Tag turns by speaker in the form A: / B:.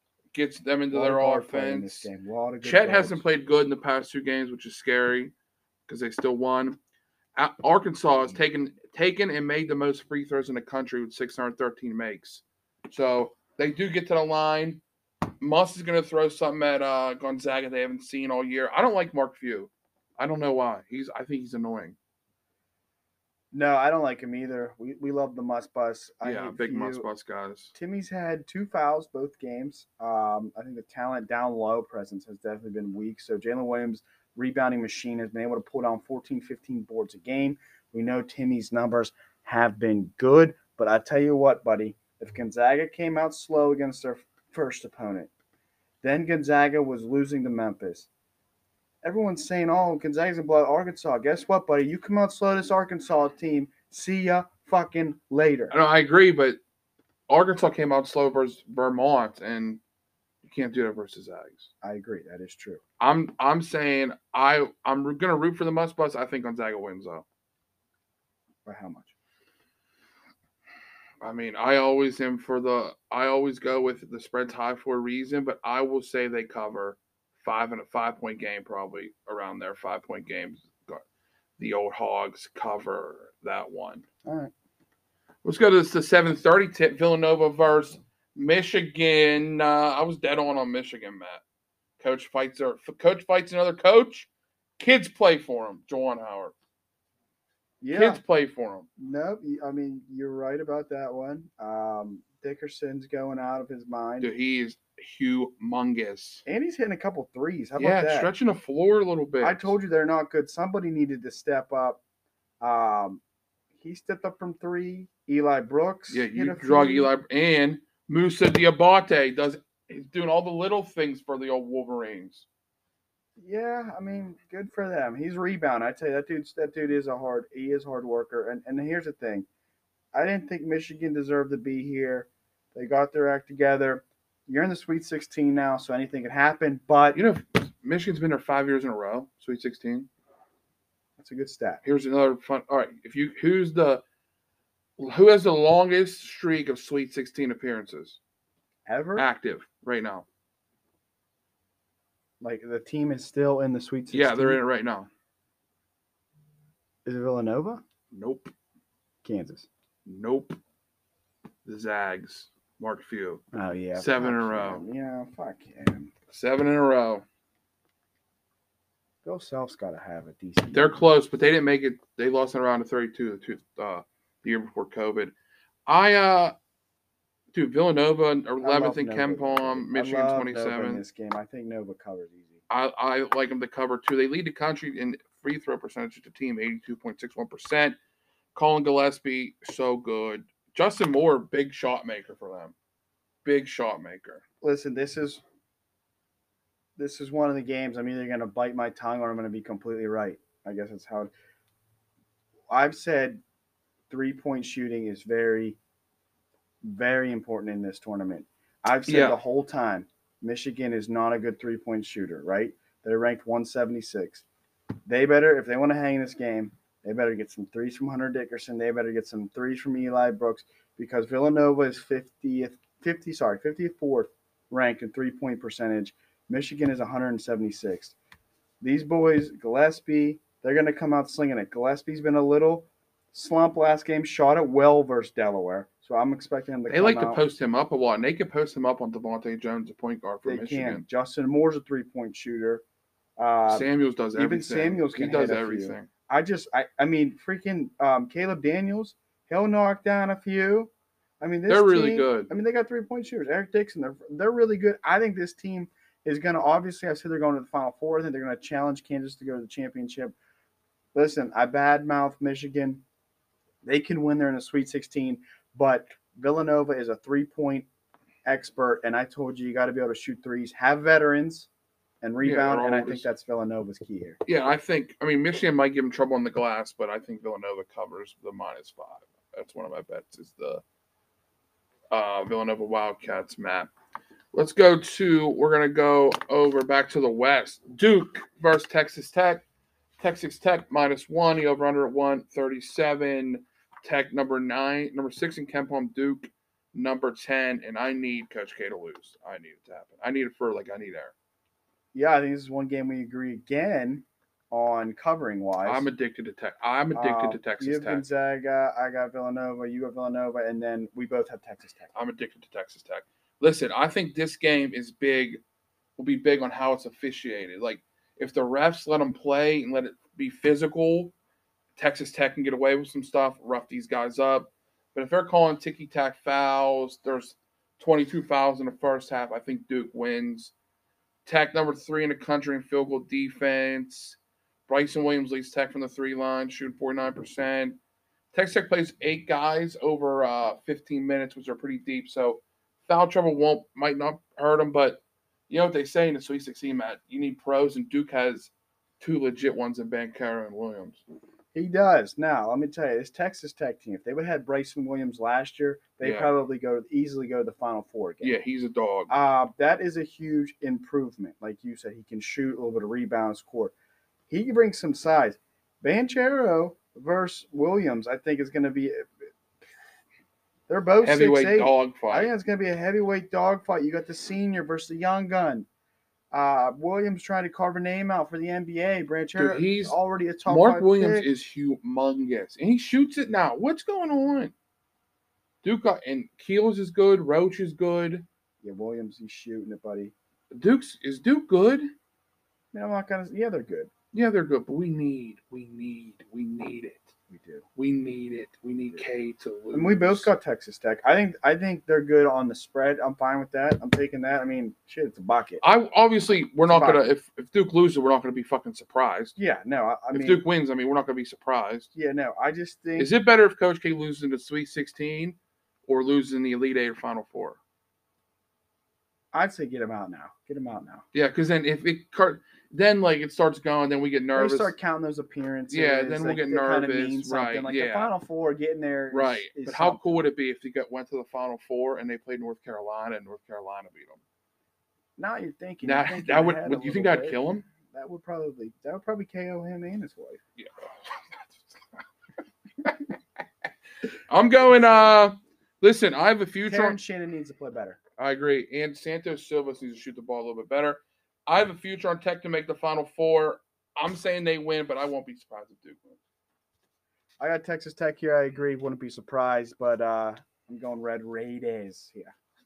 A: gets them into
B: Lot
A: their
B: of hard play in
A: offense.
B: game. Lot of good
A: Chet
B: guards.
A: hasn't played good in the past two games, which is scary because they still won. A- Arkansas has taken taken and made the most free throws in the country with 613 makes. So they do get to the line. Moss is going to throw something at uh, Gonzaga they haven't seen all year. I don't like Mark Few. I don't know why. He's I think he's annoying.
B: No, I don't like him either. We, we love the must bus. I
A: yeah,
B: hate
A: big
B: Few.
A: must bust guys.
B: Timmy's had two fouls both games. Um, I think the talent down low presence has definitely been weak. So Jalen Williams, rebounding machine, has been able to pull down 14, 15 boards a game. We know Timmy's numbers have been good, but I tell you what, buddy, if Gonzaga came out slow against their first opponent, then Gonzaga was losing to Memphis. Everyone's saying, "Oh, Gonzaga's gonna blow out Arkansas." Guess what, buddy? You come out slow, this Arkansas team. See ya, fucking later.
A: I know I agree, but Arkansas came out slow versus Vermont, and you can't do that versus Zags.
B: I agree. That is true.
A: I'm I'm saying I I'm ro- gonna root for the Must Bus. I think Gonzaga wins though.
B: By how much?
A: I mean, I always am for the I always go with the spread's high for a reason, but I will say they cover five and a five point game probably around there. Five point games. Go- The old hogs cover that one.
B: All right.
A: Let's go to the seven thirty tip Villanova versus Michigan. Uh, I was dead on on Michigan, Matt. Coach fights or coach fights another coach. Kids play for him, Jawan Howard.
B: Yeah.
A: Kids play for him.
B: Nope. y- I mean, you're right about that one. Um, Dickerson's going out of his mind,
A: Dude, he is humongous.
B: and he's hitting a couple threes. How about
A: yeah,
B: that?
A: stretching the floor a little bit.
B: I told you they're not good. Somebody needed to step up. Um, he stepped up from three. Eli Brooks.
A: Yeah,
B: hit
A: you
B: a
A: drug
B: three.
A: Eli and Musa Diabate does he's doing all the little things for the old Wolverines.
B: Yeah, I mean, good for them. He's rebound. I tell you, that dude's that dude is a hard he is a hard worker. And and here's the thing, I didn't think Michigan deserved to be here. They got their act together. You're in the Sweet 16 now, so anything could happen. But
A: You know, Michigan's been there five years in a row, Sweet 16.
B: that's a good stat.
A: Here's another fun. All right, if you who's the who has the longest streak of Sweet 16 appearances
B: Ever
A: active right now?
B: like the team is still in the Sweet 16.
A: Yeah, they're in it right now.
B: Is it Villanova?
A: Nope,
B: Kansas.
A: nope. The Zags, Mark Few,
B: Oh yeah,
A: Seven in a
B: fuck
A: row.
B: him. Yeah, fuck him.
A: seven in a row.
B: Bill Self's got to have a decent.
A: They're close, but they didn't make it. They lost in a round of 32 the, two- uh, the year before COVID. I, uh, dude, Villanova are
B: I
A: 11th
B: love
A: and
B: Nova.
A: Kempom, Michigan
B: I love Nova
A: 27th.
B: In this game, I think Nova covers easy.
A: I, I like them to cover too. They lead the country in free throw percentage of the team, 82.61%. Colin Gillespie, so good. Justin Moore, big shot maker for them. Big shot maker.
B: Listen, this is this is one of the games I'm either going to bite my tongue or I'm going to be completely right. I guess that's how. It, I've said three point shooting is very, very important in this tournament. I've said
A: Yeah.
B: the whole time Michigan is not a good three point shooter, right? They're ranked 176. They better, if they want to hang in this game, they better get some threes from Hunter Dickerson. They better get some threes from Eli Brooks because Villanova is 50th, 50, sorry, 54th ranked in three point percentage. Michigan is 176. These boys, Gillespie, they're going to come out slinging it. Gillespie's been a little slump last game, shot it well versus Delaware. So I'm expecting him to
A: They
B: come
A: like
B: out.
A: to post him up a lot, and they can post him up on Devontae Jones, the point guard for
B: They
A: Michigan.
B: can. Justin Moore's a three point shooter. Uh,
A: Samuels does
B: even
A: everything.
B: Samuels
A: he
B: can
A: does
B: hit a few.
A: everything.
B: I just, I, I mean, freaking um, Caleb Daniels, he'll knock down a few. I mean, this
A: They're really
B: team-
A: good.
B: I mean, they got three point shooters. Eric Dixon, they're they're really good. I think this team is going to obviously. I said they're going to the Final Four. I think they're going to challenge Kansas to go to the championship. Listen, I badmouth Michigan. They can win there in the Sweet 16, but Villanova is a three point expert, and I told you you got to be able to shoot threes, have veterans, and rebound. and I
A: always-
B: think that's Villanova's key here.
A: Yeah, I think. I mean, Michigan might give him trouble on the glass, but I think Villanova covers the minus five. That's one of my bets. Is the uh, Villanova Wildcats map. Let's go to. We're gonna go over back to the West. Duke versus Texas Tech. Texas Tech minus one. The over under at one thirty seven. Tech number nine, number six in Kempom. Duke number ten. And I need Coach K to lose. I need it to happen. I need it for like I need air.
B: Yeah, I think this is one game we agree again on covering wise.
A: I'm addicted to Tech. I'm addicted
B: Uh,
A: to
B: You
A: Texas
B: have
A: Tech.
B: Gonzaga. I got Villanova. You got Villanova, and then we both have Texas Tech.
A: I'm addicted to Texas Tech. Listen, I think this game is big. Will be big on how it's officiated. Like if the refs let them play and let it be physical, Texas Tech can get away with some stuff, rough these guys up. But if they're calling ticky tack fouls, there's 22 fouls in the first half. I think Duke wins. Tech number three in the country in field goal defense. Bryson Williams leads Tech from the three line, shooting 49%. Texas Tech plays eight guys over uh, 15 minutes, which are pretty deep. So foul trouble won't might not hurt them, but you know what they say in the Sweet 16, Matt. You need pros, and Duke has two legit ones in Bankero and Williams.
B: He does. Now, let me tell you, this Texas Tech team, if they would have had Bryson Williams last year, they
A: Yeah.
B: probably go easily go to the Final Four again.
A: Yeah, he's a dog.
B: Uh, that is a huge improvement. Like you said, he can shoot a little bit of rebound score. He brings some size. Banchero versus Williams, I think, is going to be. They're both
A: Heavyweight
B: 6'8".
A: dog
B: I think
A: fight.
B: it's going to be a heavyweight dogfight. You got the senior versus the young gun. Uh, Williams trying to carve a name out for the NBA. Branch
A: Dude,
B: Harris
A: he's-
B: already a top
A: Mark
B: five
A: Williams
B: pick.
A: is humongous, and he shoots it now. What's going on? Duke got, and Keels is good. Roach is good.
B: yeah, Williams. He's shooting it, buddy.
A: Duke's is Duke good?
B: I mean, I'm not gonna. Yeah, they're good.
A: Yeah, they're good, but we need, we need, we need it.
B: We do,
A: We need it. We need K to lose.
B: and we both got Texas Tech. I think. I think they're good on the spread. I'm fine with that. I'm taking that. I mean, shit, it's a bucket.
A: I obviously we're not
B: Surprise.
A: gonna if, if Duke loses, we're not gonna be fucking surprised.
B: Yeah, no. I, I
A: if
B: mean,
A: Duke wins, I mean we're not gonna be surprised.
B: yeah, no. I just think
A: Is it better if Coach K loses in the Sweet 16 or loses in the Elite Eight or Final Four?
B: I'd say get him out now. Get him out now.
A: Yeah, because then if it cur- then like it starts going, then we get
B: Then
A: nervous.
B: We start counting those appearances.
A: Yeah, then we'll get
B: they kinda
A: nervous,
B: mean something.
A: right,
B: Like the
A: yeah.
B: Final Four getting there. Is,
A: right.
B: is
A: But how
B: something.
A: cool would it be if you got went to the Final Four and they played North Carolina and North Carolina beat them?
B: Now you're thinking. you're
A: Now
B: thinking
A: that would,
B: ahead a
A: would you
B: little
A: think that'd
B: bit.
A: kill him?
B: That would probably that would probably KO him and his wife.
A: Yeah. I'm going. Uh, listen, I have a future.
B: Karen
A: On,
B: Shannon needs to play better.
A: I agree. And Santos Silva needs to shoot the ball a little bit better. I have a future on Tech to make the Final Four. I'm saying they win, but I won't be surprised if Duke wins.
B: I got Texas Tech here. I agree. Wouldn't be surprised, but uh, I'm going Red Raiders. Yeah.